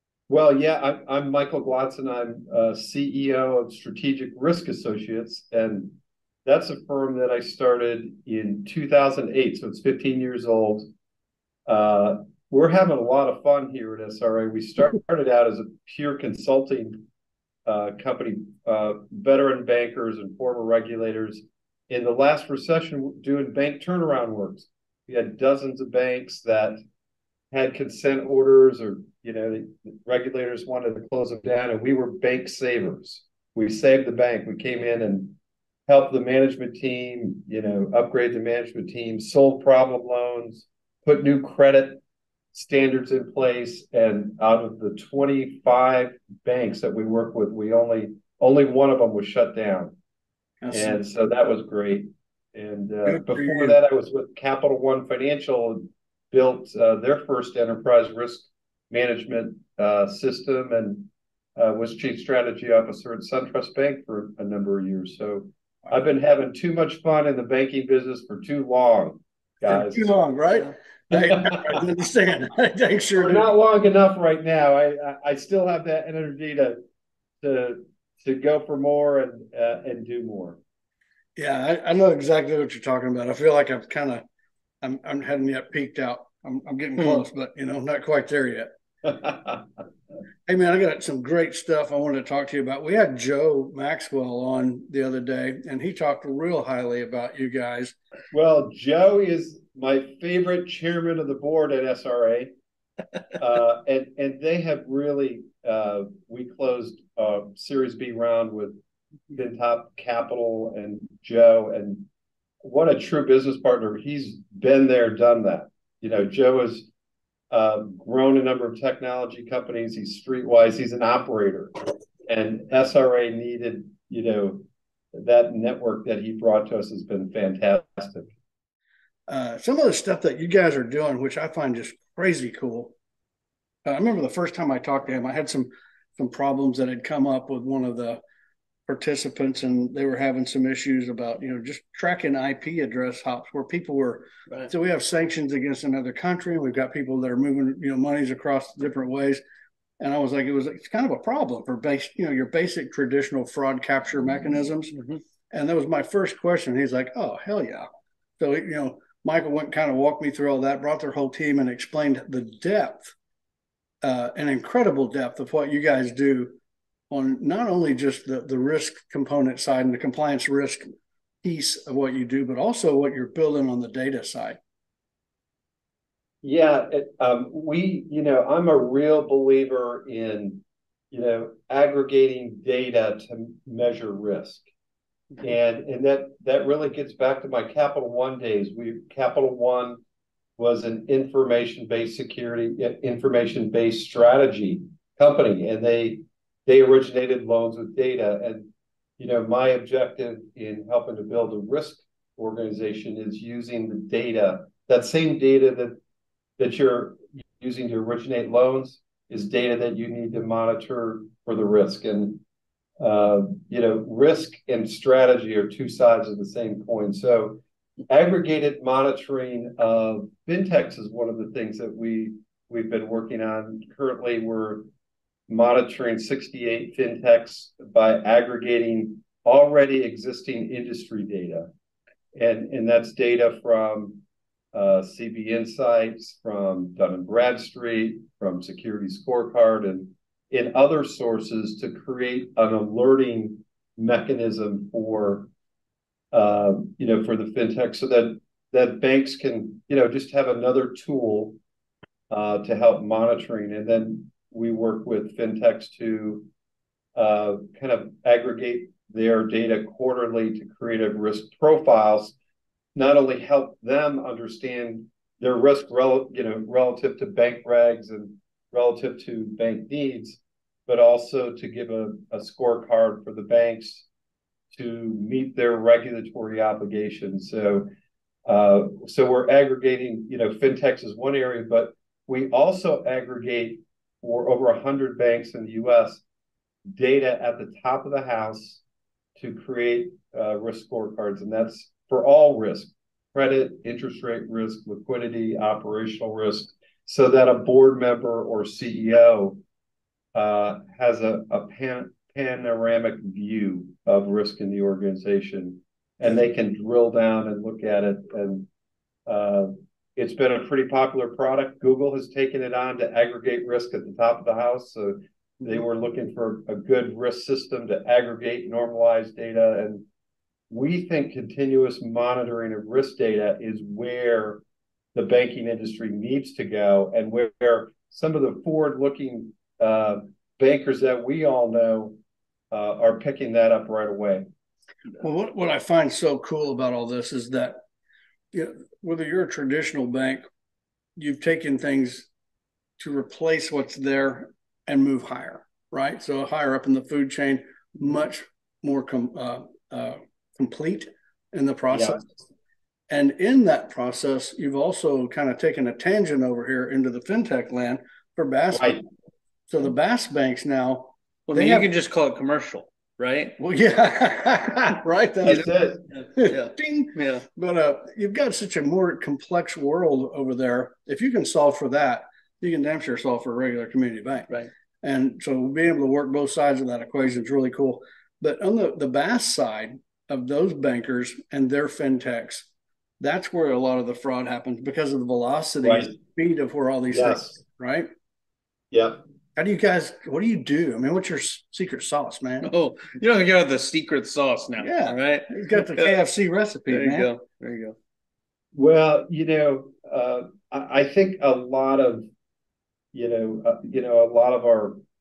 Well, yeah, I'm, I'm Michael Glotz. I'm uh, CEO of Strategic Risk Associates, and that's a firm that I started in 2008. So it's 15 years old. Uh, we're having a lot of fun here at SRA. We started out as a pure consulting uh, company, uh, veteran bankers and former regulators. In the last recession, doing bank turnaround works, we had dozens of banks that had consent orders, or you know, regulators wanted to close them down, and we were bank savers. We saved the bank. We came in and helped the management team, you know, upgrade the management team, sold problem loans, put new credit standards in place. And out of the 25 banks that we work with, we only only one of them was shut down. And so that was great. And uh, before that, I was with Capital One Financial built uh, their first enterprise risk management uh, system and uh, was chief strategy officer at SunTrust Bank for a number of years. So I've been having too much fun in the banking business for too long, guys. Too long, right? I, I understand. I sure not long enough right now. I, I, I still have that energy to to to go for more and uh, and do more. Yeah, I, I, know exactly what you're talking about. I feel like I've kind of I'm I'm hadn't yet peaked out. I'm I'm getting hmm. close, but you know, not quite there yet. hey man, I got some great stuff I wanted to talk to you about. We had Joe Maxwell on the other day, and he talked real highly about you guys. Well, Joe is my favorite chairman of the board at SRA. uh, and and they have really uh, we closed a Series B round with FinTop Capital and Joe, and what a true business partner. He's been there, done that. You know, Joe has uh, grown a number of technology companies. He's streetwise. He's an operator, and SRA needed you know that network that he brought to us has been fantastic. Uh, some of the stuff that you guys are doing, which I find just crazy cool. I remember the first time I talked to him, I had some some problems that had come up with one of the participants, and they were having some issues about you know just tracking IP address hops where people were. Right. So we have sanctions against another country, and we've got people that are moving you know monies across different ways. And I was like, it was it's kind of a problem for base you know your basic traditional fraud capture mechanisms. Mm-hmm. And that was my first question. He's like, oh hell yeah. So you know Michael went kind of walked me through all that, brought their whole team, and explained the depth, uh, an incredible depth of what you guys do on not only just the, the risk component side and the compliance risk piece of what you do, but also what you're building on the data side. Yeah, it, um, we, you know, I'm a real believer in, you know, aggregating data to measure risk and and that that really gets back to my Capital One days. We Capital One was an information based security information based strategy company, and they they originated loans with data. And you know, my objective in helping to build a risk organization is using the data, that same data that that you're using to originate loans is data that you need to monitor for the risk. And uh, you know, risk and strategy are two sides of the same coin. So aggregated monitoring of fintechs is one of the things that we we've been working on. Currently, we're monitoring 68 fintechs by aggregating already existing industry data, and and that's data from uh, CB Insights, from Dun and Bradstreet, from Security Scorecard, and in other sources to create an alerting mechanism for you know for the fintech so that that banks can you know just have another tool uh, to help monitoring. And then we work with fintechs to uh, kind of aggregate their data quarterly to create a risk profiles not only help them understand their risk rel- you know relative to bank regs and relative to bank needs, but also to give a scorecard for the banks to meet their regulatory obligations. So, uh, so we're aggregating, you know, fintechs is one area, but we also aggregate for over 100 banks in the US data at the top of the house to create uh, risk scorecards. And that's for all risk, credit, interest rate risk, liquidity, operational risk, so that a board member or CEO uh, has a, a pan, panoramic view of risk in the organization and they can drill down and look at it and uh, it's been a pretty popular product. Google has taken it on to aggregate risk at the top of the house. So they were looking for a good risk system to aggregate normalized data. And we think continuous monitoring of risk data is where the banking industry needs to go and where some of the forward looking uh, bankers that we all know uh, are picking that up right away. Well, what, what I find so cool about all this is that you know, whether you're a traditional bank, you've taken things to replace what's there and move higher, right? So higher up in the food chain, much more com- uh, uh, complete in the process. Yeah. And in that process, you've also kind of taken a tangent over here into the fintech land for BaaS. Right. So the BaaS banks now. Well, then you have, can just call it commercial, right? Well, yeah, right. That's it. Yeah. Ding. Yeah. But uh, you've got such a more complex world over there. If you can solve for that, you can damn sure solve for a regular community bank. Right. And so being able to work both sides of that equation is really cool. But on the, the BaaS side of those bankers and their fintechs, that's where a lot of the fraud happens because of the velocity right. and speed of where all these yes. things, right? Yep. How do you guys? What do you do? I mean, what's your secret sauce, man? Oh, you don't get the secret sauce now. Yeah, right. He's got the KFC recipe. There you man. go. There you go. Well, you know, uh, I, I, think a lot of, you know, uh, you know, a lot of our,